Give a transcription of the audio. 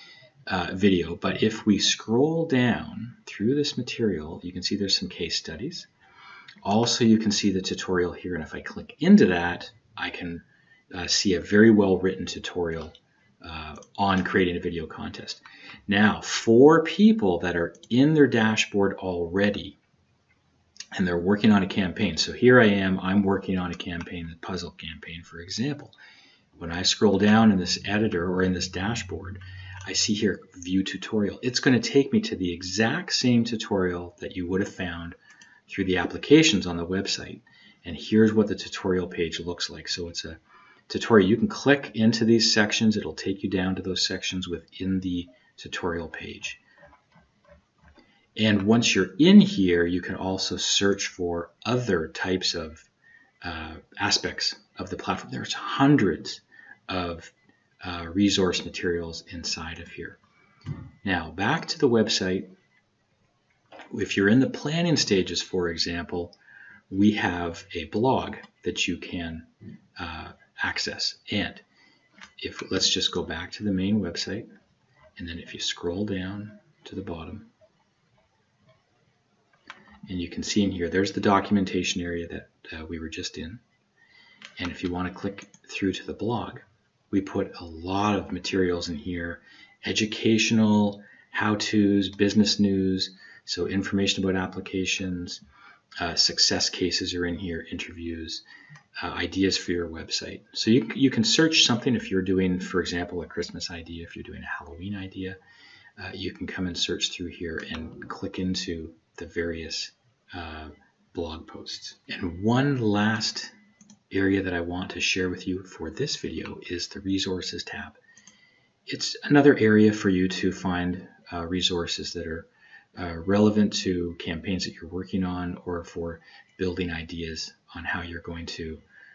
uh, video, but if we scroll down through this material, you can see there's some case studies. Also, you can see the tutorial here, and if I click into that, I can uh, see a very well written tutorial uh, on creating a video contest. Now, for people that are in their dashboard already, and they're working on a campaign. So here I am, I'm working on a campaign, the puzzle campaign, for example. When I scroll down in this editor or in this dashboard, I see here view tutorial. It's going to take me to the exact same tutorial that you would have found through the applications on the website. And here's what the tutorial page looks like. So it's a tutorial. You can click into these sections. It'll take you down to those sections within the tutorial page. And once you're in here, you can also search for other types of uh, aspects of the platform. There's hundreds of uh, resource materials inside of here. Now, back to the website. If you're in the planning stages, for example, we have a blog that you can uh, access. And if let's just go back to the main website, and then if you scroll down to the bottom, and you can see in here, there's the documentation area that uh, we were just in. And if you want to click through to the blog, we put a lot of materials in here, educational, how-tos, business news, so information about applications, uh, success cases are in here, interviews, uh, ideas for your website. So you, you can search something if you're doing, for example, a Christmas idea, if you're doing a Halloween idea, uh, you can come and search through here and click into the various uh, blog posts. And one last area that I want to share with you for this video is the resources tab. It's another area for you to find uh, resources that are uh, relevant to campaigns that you're working on or for building ideas on how you're going to